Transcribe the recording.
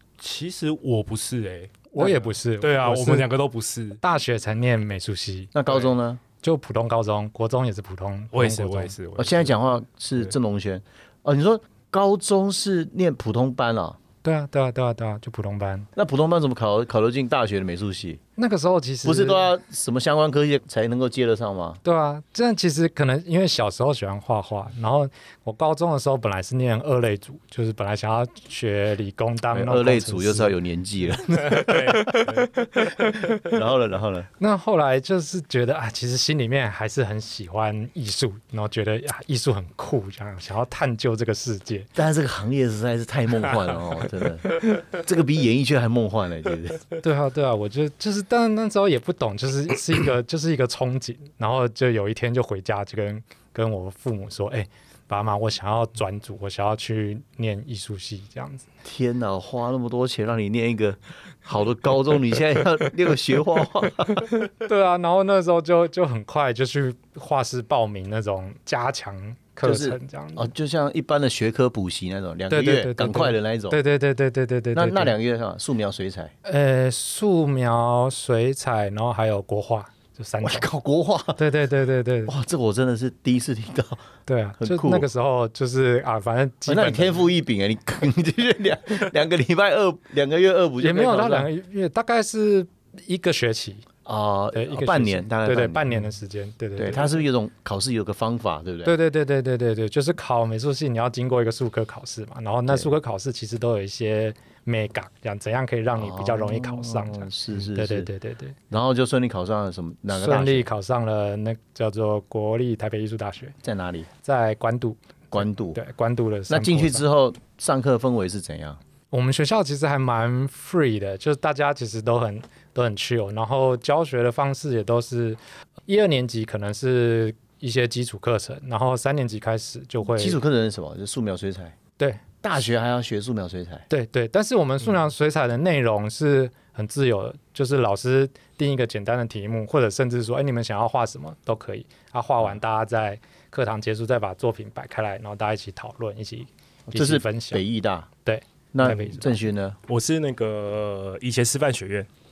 其实我不是哎、我也不是，对啊，我是们两个都不是。大学才念美术系，那高中呢？就普通高中，国中也是普通，我也是，普通我国也中。是。我我也是哦现在讲话是郑龙轩哦。你说高中是念普通班啊？对啊，对啊，对啊，对啊，就普通班。那普通班怎么考考得进大学的美术系？那个时候其实啊不是啊都要什么相关科系才能够接得上吗？对啊，这样其实可能因为小时候喜欢画画，然后我高中的时候本来是念二类组，就是本来想要学理工当哎那种二类工程组师就是要有年纪 了。然后呢？然后呢？那后来就是觉得啊，其实心里面还是很喜欢艺术，然后觉得啊，艺术很酷，想想要探究这个世界。但是这个行业实在是太梦幻了哦，真的， 这个比演艺圈还梦幻呢，其实。对啊，对啊，我就就是，但那时候也不懂，就是 是一个就是一个憧憬，然后就有一天就回家，就跟跟我父母说，哎、爸妈，我想要转组，我想要去念艺术系 这样子。天哪，花那么多钱让你念一个好的高中，你现在要念个学画画，对啊，然后那时候就就很快就去画室报名那种加强课就是程这样子。 哦，就像一般的学科补习那种，两个对对对月对对赶快的那一种。对对对对对对对对那对那两个月上素描、水彩，呃，素描、水彩，然后还有国画，就三我种。靠，国画，对对对对对，哇，这我真的是第一次听到。对啊，很就酷那个时候就是啊，反正基哦本那的、你天赋异禀哎，你 你就是两两个礼拜二两个月二补就也没有到两啊个月，大概是一个学期，，哦对，一个学期半年大概对对，半半年。年的时间，对对对，对。它是不是有种考试有个方法，对不对？对对对对对对对，就是考美术系，你要经过一个术科考试嘛，然后那对术科考试其实都有一些美感，这样怎样可以让你比较容易考上，这哦样。是是对对是，对对对，然后就顺利考上了什么哪个大顺利学？考上了那叫做国立台北艺术大学，在哪里？在关渡，关渡。对关渡的山坡那上。进去之后，上课氛围是怎样？我们学校其实还蛮 free 的，就是大家其实都很都很 chill，然后教学的方式也都是一二年级可能是一些基础课程，然后三年级开始就会基础课程是什么？就是素描、水彩。对大学还要学素描、水哦彩。对对，但是我们素描水彩的内容是很自由的，就是老师定一个简单的题目，或者甚至说，哎，你们想要画什么都可以，啊，画完大家在课堂结束再把作品摆开来，然后大家一起讨论，一起一这起是分享北。艺大。对。那台北艺术大郑勋呢？我是那个呃以前师范学院，